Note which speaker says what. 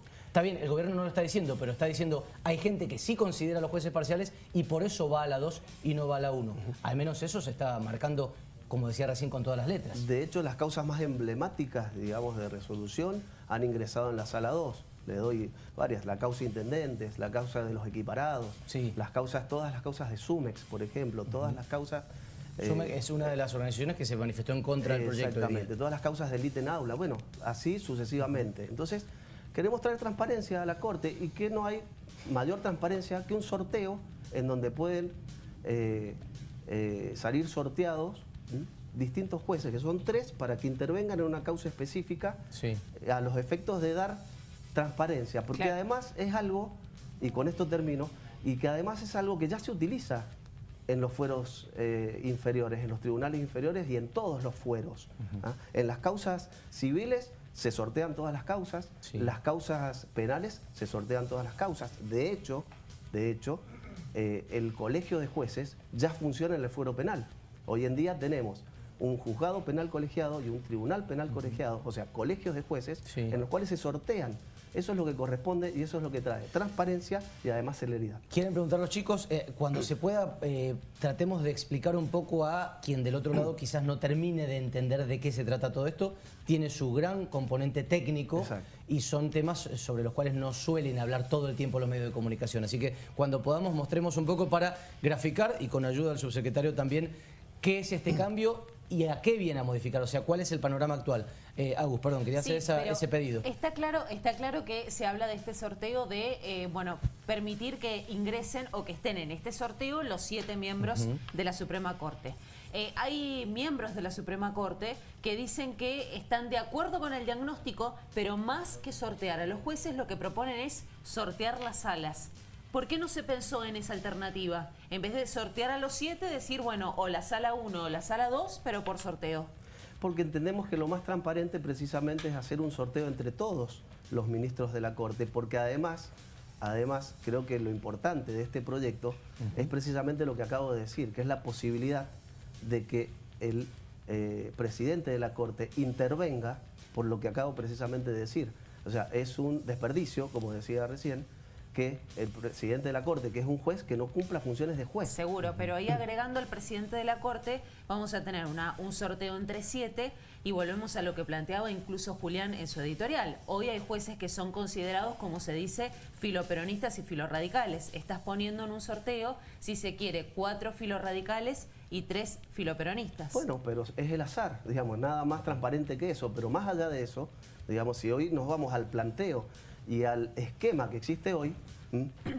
Speaker 1: Está bien, el gobierno no lo está diciendo, pero está diciendo, hay gente que sí considera a los jueces parciales y por eso va a la 2 y no va a la 1. Al menos eso se está marcando, como decía recién, con todas las letras.
Speaker 2: De hecho, las causas más emblemáticas, digamos, de resolución han ingresado en la sala 2. Le doy varias, la causa intendentes, la causa de los equiparados,
Speaker 1: Sí.
Speaker 2: las causas, todas las causas de Sumex, por ejemplo, todas las causas... eh,
Speaker 1: Sume- es una de las organizaciones que se manifestó en contra del proyecto de.
Speaker 2: Exactamente, todas las causas del ítem aula, bueno, así sucesivamente. Entonces, queremos traer transparencia a la Corte y que no hay mayor transparencia que un sorteo en donde pueden eh, eh, salir sorteados. Distintos jueces, que son tres, para que intervengan en una causa específica
Speaker 1: Sí.
Speaker 2: eh, a los efectos de dar transparencia, porque
Speaker 3: Claro.
Speaker 2: además es algo, y con esto termino, y que además es algo que ya se utiliza en los fueros eh, inferiores, en los tribunales inferiores y en todos los fueros. ¿ah? En las causas civiles se sortean todas las causas,
Speaker 1: Sí.
Speaker 2: las causas penales se sortean todas las causas. De hecho, de hecho, eh, el colegio de jueces ya funciona en el fuero penal. Hoy en día tenemos un juzgado penal colegiado y un tribunal penal colegiado, o sea, colegios de jueces, en los cuales se sortean eso es lo que corresponde y eso es lo que trae transparencia y además celeridad.
Speaker 1: Quieren preguntar los chicos, eh, cuando se pueda, eh, tratemos de explicar un poco a quien del otro lado quizás no termine de entender de qué se trata todo esto. Tiene su gran componente técnico y son temas sobre los cuales no suelen hablar todo el tiempo los medios de comunicación. Así que cuando podamos mostremos un poco para graficar y con ayuda del subsecretario también qué es este cambio y a qué viene a modificar, o sea, cuál es el panorama actual. Eh, Agus, perdón, quería hacer ese pedido.
Speaker 3: Está claro, está claro que se habla de este sorteo de, eh, bueno, permitir que ingresen o que estén en este sorteo los siete miembros de la Suprema Corte. Eh, hay miembros de la Suprema Corte que dicen que están de acuerdo con el diagnóstico, pero más que sortear a los jueces, lo que proponen es sortear las salas. ¿Por qué no se pensó en esa alternativa? En vez de sortear a los siete, decir, bueno, o la sala 1 o la sala 2, pero por sorteo.
Speaker 2: Porque entendemos que lo más transparente precisamente es hacer un sorteo entre todos los ministros de la Corte, porque además, además creo que lo importante de este proyecto es precisamente lo que acabo de decir, que es la posibilidad de que el eh, presidente de la Corte intervenga por lo que acabo precisamente de decir. O sea, es un desperdicio, como decía recién, que el presidente de la Corte, que es un juez, que no cumpla funciones de juez.
Speaker 3: Seguro, pero ahí agregando al presidente de la Corte, vamos a tener una, un sorteo entre siete y volvemos a lo que planteaba incluso Julián en su editorial. Hoy hay jueces que son considerados, como se dice, filoperonistas y filoradicales. Estás poniendo en un sorteo, si se quiere, cuatro filoradicales y tres filoperonistas.
Speaker 2: Bueno, pero es el azar, digamos, nada más transparente que eso. Pero más allá de eso, digamos, si hoy nos vamos al planteo y al esquema que existe hoy,